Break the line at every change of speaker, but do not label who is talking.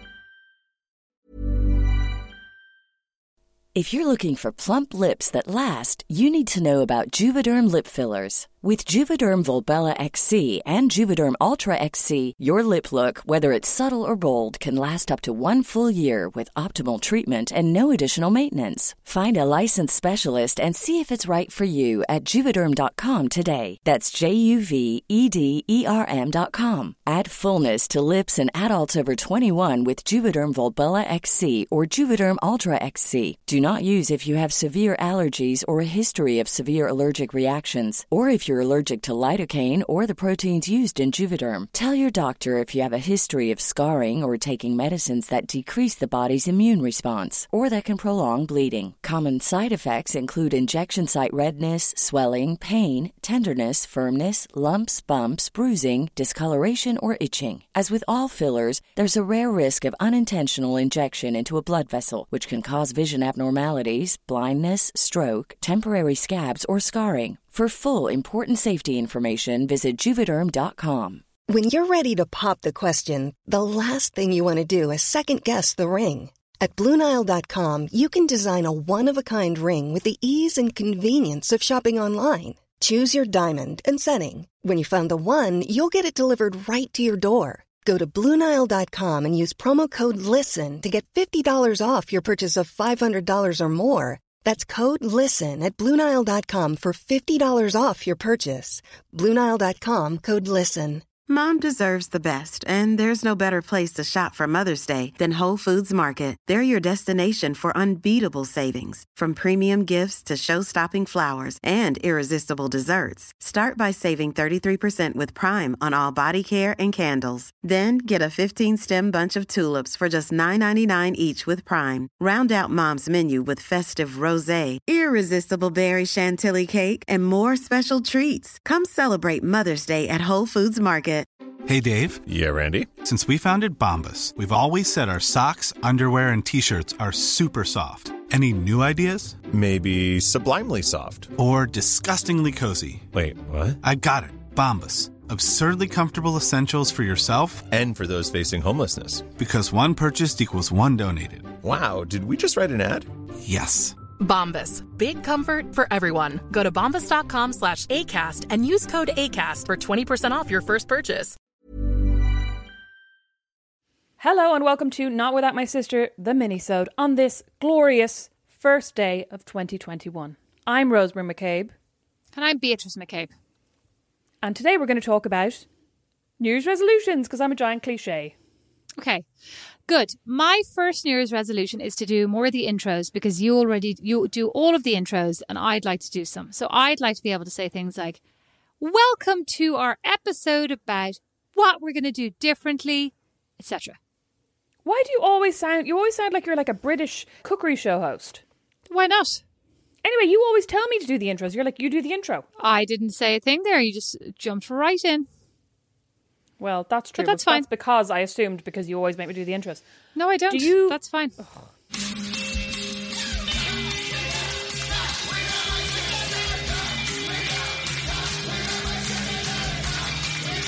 If you're looking for plump lips that last, you need to know about Juvederm lip fillers. With Juvederm Volbella XC and Juvederm Ultra XC, your lip look, whether it's subtle or bold, can last up to one full year with optimal treatment and no additional maintenance. Find a licensed specialist and see if it's right for you at juvederm.com today. That's J U V E D E R M.com. Add fullness to lips in adults over 21 with Juvederm Volbella XC or Juvederm Ultra XC. Do not use if you have severe allergies or a history of severe allergic reactions, or if you're allergic to lidocaine or the proteins used in Juvederm. Tell your doctor if you have a history of scarring or taking medicines that decrease the body's immune response or that can prolong bleeding. Common side effects include injection site redness, swelling, pain, tenderness, firmness, lumps, bumps, bruising, discoloration, or itching. As with all fillers, there's a rare risk of unintentional injection into a blood vessel, which can cause vision abnormalities, blindness, stroke, temporary scabs, or scarring. For full important safety information, visit juvederm.com.
When you're ready to pop the question, the last thing you want to do is second guess the ring. At Bluenile.com, you can design a one of a kind ring with the ease and convenience of shopping online. Choose your diamond and setting. When you find the one, you'll get it delivered right to your door. Go to Bluenile.com and use promo code LISTEN to get $50 off your purchase of $500 or more. That's code LISTEN at Bluenile.com for $50 off your purchase. Bluenile.com code LISTEN.
Mom deserves the best, and there's no better place to shop for Mother's Day than Whole Foods Market. They're your destination for unbeatable savings, from premium gifts to show-stopping flowers and irresistible desserts. Start by saving 33% with Prime on all body care and candles. Then get a 15-stem bunch of tulips for just $9.99 each with Prime. Round out Mom's menu with festive rosé, irresistible berry chantilly cake, and more special treats. Come celebrate Mother's Day at Whole Foods Market.
Hey, Dave.
Yeah, Randy.
Since we founded Bombas, we've always said our socks, underwear, and t shirts are super soft. Any new ideas?
Maybe sublimely soft.
Or disgustingly cozy?
Wait, what?
I got it. Bombas. Absurdly comfortable essentials for yourself
And for those facing homelessness.
because one purchased equals one donated.
Wow, did we just write an ad?
Yes.
Bombas. Big comfort for everyone. Go to bombas.com slash ACAST and use code ACAST for 20% off your first purchase.
Hello and welcome to Not Without My Sister, the minisode on this glorious first day of 2021. I'm Rosemary McCabe,
And I'm Beatrice McCabe.
and today we're going to talk about New Year's resolutions because I'm a giant cliche.
Okay, good. My first New Year's resolution is to do more of the intros because you already you do all of the intros, and I'd like to do some. So I'd like to be able to say things like, "Welcome to our episode about what we're going to do differently," etc.
Why do you always sound? You always sound like you're like a British cookery show host.
Why not?
Anyway, you always tell me to do the intros. You're like, you do the intro.
I didn't say a thing there. You just jumped right in.
Well, that's true.
But that's fine.
because I assumed because you always make me do the intros.
No, I don't.
Do you-
That's fine.
Do